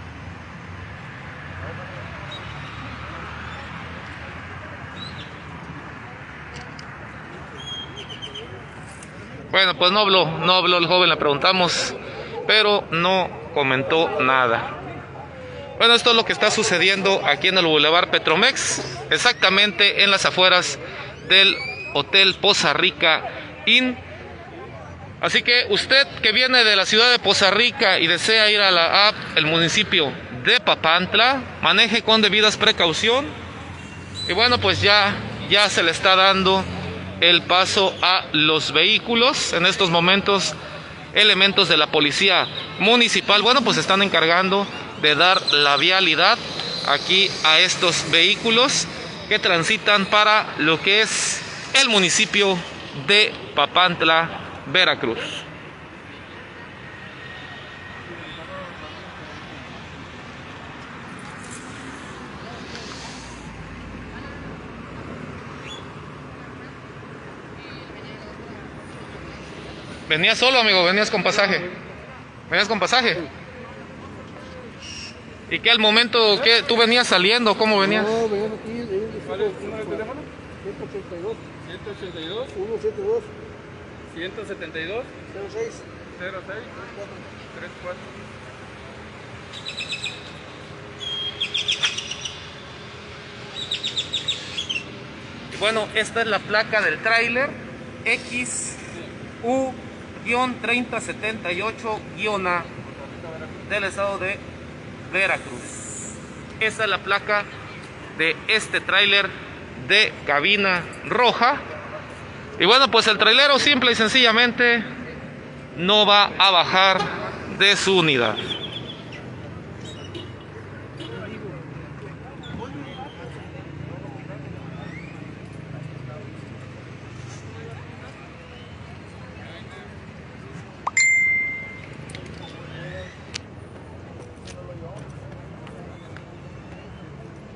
Bueno, pues no habló, no habló el joven, le preguntamos, pero no comentó nada. Bueno, esto es lo que está sucediendo aquí en el Boulevard Petromex, exactamente en las afueras del Hotel Poza Rica Inn. Así que usted que viene de la ciudad de Poza Rica y desea ir a la app, el municipio de Papantla, maneje con debidas precaución. Y bueno, pues ya, ya se le está dando el paso a los vehículos. En estos momentos, elementos de la policía municipal, bueno, pues están encargando de dar la vialidad aquí a estos vehículos que transitan para lo que es el municipio de Papantla, Veracruz. ¿Venías solo, amigo? ¿Venías con pasaje? ¿Venías con pasaje? ¿Y qué al momento que tú venías saliendo? ¿Cómo venías? No, venían aquí. ¿Cuál es el número de teléfono? 182, 182 172, 172 06. 06 34. Y Bueno, esta es la placa del tráiler XU-3078-A del estado de Veracruz. Esta es la placa de este tráiler de cabina roja. Y bueno, pues el trailero simple y sencillamente no va a bajar de su unidad.